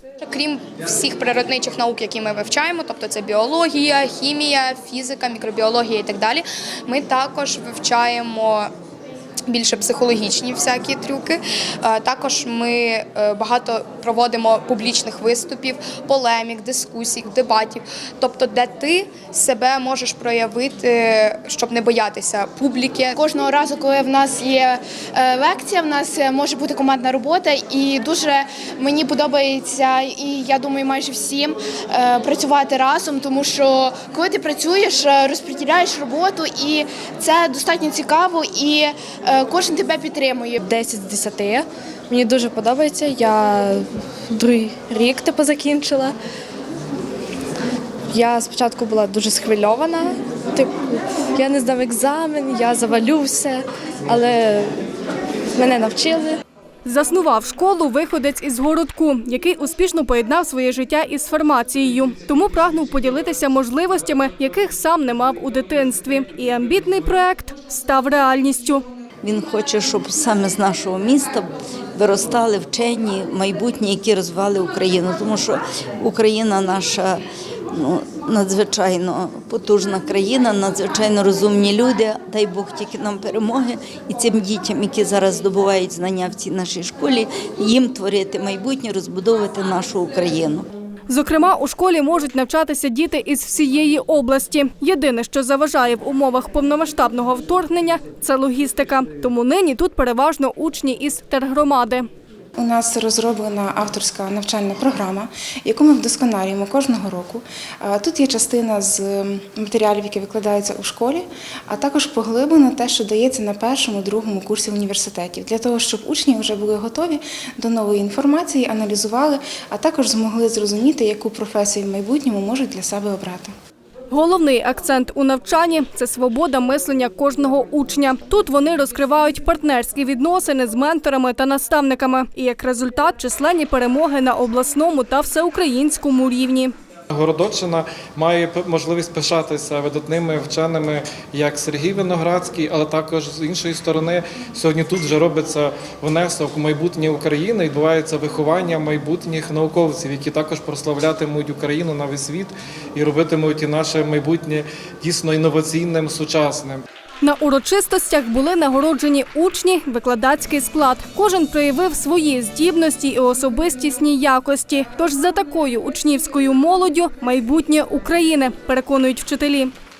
Крім всіх природничих наук, які ми вивчаємо, тобто це біологія, хімія, фізика, мікробіологія і так далі. Ми також вивчаємо. Більше психологічні всякі трюки. Е, Також ми е, багато проводимо публічних виступів, полемік, дискусій, дебатів. Тобто, де ти себе можеш проявити, щоб не боятися публіки. Кожного разу, коли в нас є е, лекція, в нас може бути командна робота, і дуже мені подобається, і я думаю, майже всім працювати разом, тому що коли ти працюєш, розподіляєш роботу, і це достатньо цікаво, і кожен тебе підтримує. 10 з 10. Мені дуже подобається. Я другий рік типу закінчила. Я спочатку була дуже схвильована. Типу, я не здав екзамен, я завалю все, але мене навчили. Заснував школу виходець із городку, який успішно поєднав своє життя із фармацією. Тому прагнув поділитися можливостями, яких сам не мав у дитинстві. І амбітний проект став реальністю. Він хоче, щоб саме з нашого міста виростали вчені майбутні, які розвивали Україну, тому що Україна наша ну, надзвичайно потужна країна, надзвичайно розумні люди. Дай Бог тільки нам перемоги і цим дітям, які зараз здобувають знання в цій нашій школі, їм творити майбутнє, розбудовувати нашу Україну. Зокрема, у школі можуть навчатися діти із всієї області. Єдине, що заважає в умовах повномасштабного вторгнення, це логістика. Тому нині тут переважно учні із тергромади. У нас розроблена авторська навчальна програма, яку ми вдосконалюємо кожного року. Тут є частина з матеріалів, які викладаються у школі, а також поглиблено те, що дається на першому, другому курсі університетів, для того, щоб учні вже були готові до нової інформації, аналізували, а також змогли зрозуміти, яку професію в майбутньому можуть для себе обрати. Головний акцент у навчанні це свобода мислення кожного учня. Тут вони розкривають партнерські відносини з менторами та наставниками. І як результат численні перемоги на обласному та всеукраїнському рівні. Городоччина має можливість пишатися видатними вченими, як Сергій Виноградський, але також з іншої сторони, сьогодні тут вже робиться внесок у майбутнє України. Відбувається виховання майбутніх науковців, які також прославлятимуть Україну на весь світ і робитимуть і наше майбутнє дійсно інноваційним, сучасним. На урочистостях були нагороджені учні, викладацький склад. Кожен проявив свої здібності і особистісні якості. Тож за такою учнівською молоддю майбутнє України, переконують вчителі.